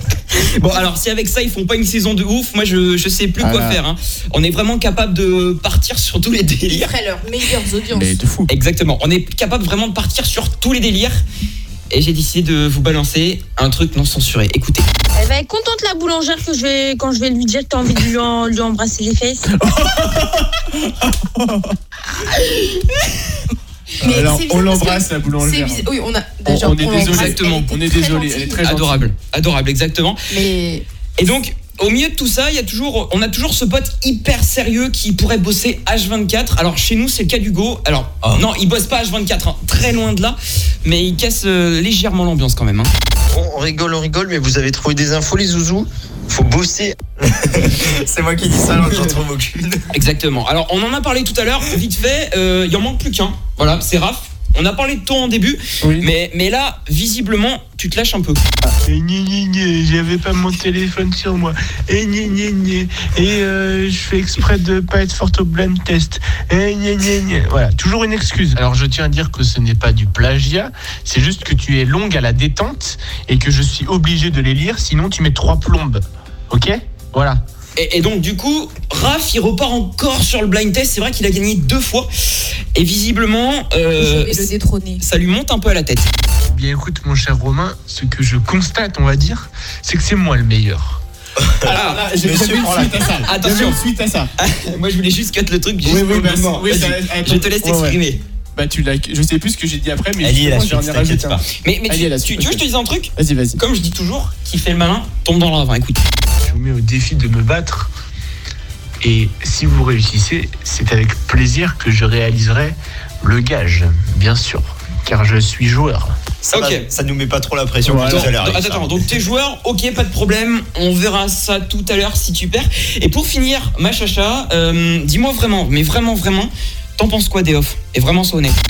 Bon, alors, si avec ça, ils font pas une saison de ouf, moi, je, je sais plus Ah quoi là. faire. hein. On est vraiment capable de partir sur tous les Ils délires. feraient leurs meilleures audiences. Mais de fou. Exactement. On est capable vraiment de partir sur tous les délires. Et j'ai décidé de vous balancer un truc non censuré. Écoutez. Eh va être contente la boulangère que je vais, quand je vais lui dire que t'as envie de lui, en- lui embrasser les fesses. Mais Alors, c'est on bizarre parce l'embrasse, que la boulangère. c'est bizarre- Oui, on a On- déjà on est l'embrasse, désolé. elle Exactement. était On est très désolé, gentille. elle est très gentille. Adorable, adorable, exactement. Mais Et donc, au milieu de tout ça, il y a toujours, on a toujours ce pote hyper sérieux qui pourrait bosser H24. Alors chez nous, c'est le cas d'Hugo. Alors non, il bosse pas H24, hein, très loin de là, mais il casse euh, légèrement l'ambiance quand même. hein. On rigole, on rigole, mais vous avez trouvé des infos, les zouzous Faut bosser. c'est moi qui dis ça, alors que j'en trouve aucune. Exactement. Alors on en a parlé tout à l'heure, vite fait. euh, Il en manque plus qu'un. Voilà, c'est Raph. On a parlé de toi en début, Oui. mais mais là, visiblement, tu te lâches un peu. Et gni, gni, gni, j'avais pas mon téléphone sur moi. Et gni, gni, gni. Et euh, je fais exprès de pas être fort au blind test. Et gni, gni, gni. Voilà, toujours une excuse. Alors je tiens à dire que ce n'est pas du plagiat, c'est juste que tu es longue à la détente et que je suis obligé de les lire, sinon tu mets trois plombes. Ok Voilà. Et, et donc du coup, Raph, il repart encore sur le blind test. C'est vrai qu'il a gagné deux fois, et visiblement, euh, je vais le détrôner. ça lui monte un peu à la tête. Bien écoute, mon cher Romain, ce que je constate, on va dire, c'est que c'est moi le meilleur. Alors, Ah, j'ai Monsieur, j'ai une suite à ça. attention. J'ai une suite à ça. Moi, je voulais juste cut le truc. Oui, jusqu'au oui, bout. merci. Oui, Vas-y, ça- attends. je te laisse Ouais, ouais. t'exprimer. Bah, tu l'as. Je sais plus ce que j'ai dit après, mais Elle y est, la justement, suite, j'en ai rajouté t'inquiète un. pas. Mais, mais Allez, tu, la tu- suite, tu veux que ok. je te dise un truc Vas-y, vas-y. Comme je dis toujours, qui fait le malin tombe dans le ravin. Écoute. Je vous mets au défi de me battre. Et si vous réussissez, c'est avec plaisir que je réaliserai le gage, bien sûr, car je suis joueur. Ça, Ok. va, ça nous met pas trop la pression Ouais, pour alors, tout à l'heure. attends, Riff, attends, hein. donc t'es joueur, ok, pas de problème, on verra ça tout à l'heure si tu perds. Et pour finir, ma chacha, euh, dis-moi vraiment, mais vraiment, vraiment, t'en penses quoi des off Et vraiment, sois honnête.